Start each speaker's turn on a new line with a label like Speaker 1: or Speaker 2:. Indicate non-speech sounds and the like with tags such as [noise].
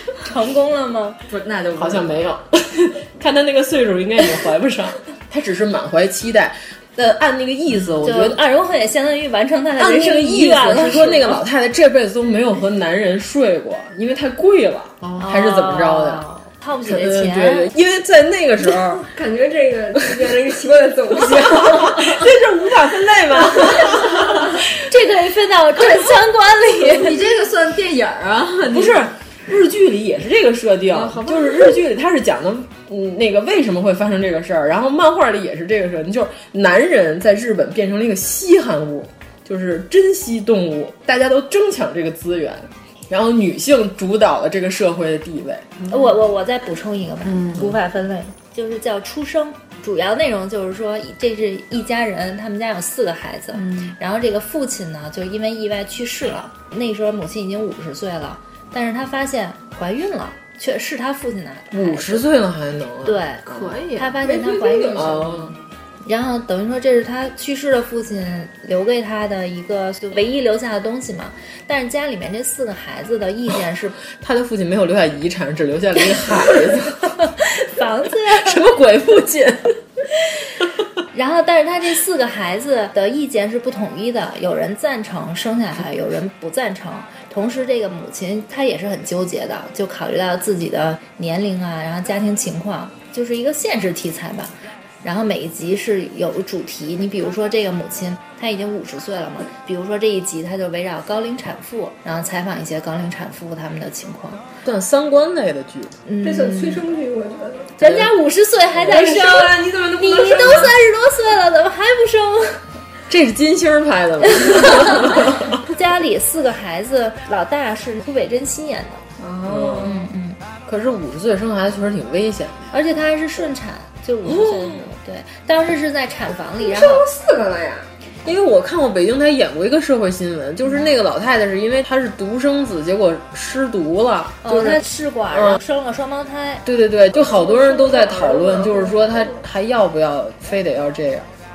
Speaker 1: 成功了吗？
Speaker 2: [laughs] 不是，那就
Speaker 3: 好像没有。 [laughs] 看他那个岁数，应该也怀不上。他只是满怀期待。呃，按那个意思，我觉得
Speaker 1: 二荣会也相当于完成他的
Speaker 3: 按
Speaker 1: 人
Speaker 3: 那
Speaker 1: 生
Speaker 3: 个
Speaker 1: 意
Speaker 3: 意
Speaker 1: 愿
Speaker 3: 思
Speaker 1: 了。
Speaker 3: 是说，哦那个老太太这辈子都没有和男人睡过，因为太贵了，还是怎么着的？
Speaker 1: 掏不起
Speaker 3: 呃
Speaker 1: 这
Speaker 3: 哦对
Speaker 1: 钱，
Speaker 3: 对，因为在那个时候，
Speaker 4: [laughs] 感觉这
Speaker 3: [laughs]
Speaker 4: 个出现了一个奇怪的走向，
Speaker 3: 这是无法分类吗？
Speaker 4: [laughs]
Speaker 1: 这可以分到正相关里。
Speaker 2: 你这个算电影啊？
Speaker 3: 不是，日剧里也是这个设
Speaker 4: 啊
Speaker 3: 定，就是日剧里它是讲的，嗯，那个为什么会发生这个事儿，然后漫画里也是这个设定，就是男人在日本变成了一个稀罕物，就是珍稀动物，大家都争抢这个资源。然后女性主导了这个社会的地位，
Speaker 1: 我我我再补充一个吧，
Speaker 2: 嗯
Speaker 1: 无法分类，就是叫出生。主要内容就是说，这是一家人，他们家有四个孩子，
Speaker 2: 嗯
Speaker 1: 然后这个父亲呢，就因为意外去世了。那时候母亲已经五十岁了，但是她发现怀孕了，却是她父亲的孩子
Speaker 3: 五十岁了还能啊
Speaker 1: 对，
Speaker 2: 嗯可以
Speaker 1: 她发现她怀孕了。
Speaker 3: 哦，
Speaker 1: 然后等于说这是她去世的父亲留给她的一个就唯一留下的东西嘛。但是家里面这四个孩子的意见是
Speaker 3: 他的父亲没有留下遗产，只留下了一个孩子， [laughs]
Speaker 1: 房子呀，
Speaker 3: 什么鬼父亲？
Speaker 1: 然后，但是他这四个孩子的意见是不统一的，有人赞成生下来，有人不赞成。同时，这个母亲她也是很纠结的，就考虑到自己的年龄啊，然后家庭情况，就是一个现实题材吧。然后每一集是有主题，你比如说这个母亲，她已经五十岁了嘛，比如说这一集，她就围绕高龄产妇，然后采访一些高龄产妇她们的情况。
Speaker 3: 算三观类的剧，
Speaker 1: 嗯，
Speaker 4: 这算催生剧，我觉得。
Speaker 1: 人家五十岁还在生，
Speaker 4: 啊！你怎么都不
Speaker 1: 你
Speaker 4: 能
Speaker 1: 都
Speaker 4: 生
Speaker 1: 三
Speaker 4: 呢
Speaker 1: 十多岁了，怎么还不生？
Speaker 3: 这是金星儿拍的吗？
Speaker 1: [laughs] 家里四个孩子，老大是湖北真心演的，
Speaker 3: 哦，
Speaker 1: 嗯嗯，
Speaker 3: [laughs] 可是五十岁生孩子确实挺危险的。
Speaker 1: 而且他还是顺产，就五十岁的时候，对，当时是在产房里，然后
Speaker 4: 嗯生了四个了呀！
Speaker 3: 因为我看过北京台演过一个社会新闻，就是那个老太太是因为她是独生子，结果失独了，
Speaker 4: 哦
Speaker 3: 就
Speaker 1: 呃，
Speaker 3: 是
Speaker 1: 他试管，
Speaker 4: 嗯
Speaker 1: 然后生了双胞胎，
Speaker 3: 对对对，就好多人都在讨
Speaker 4: 嗯
Speaker 3: 论，就是说她还要不要，非得要这样。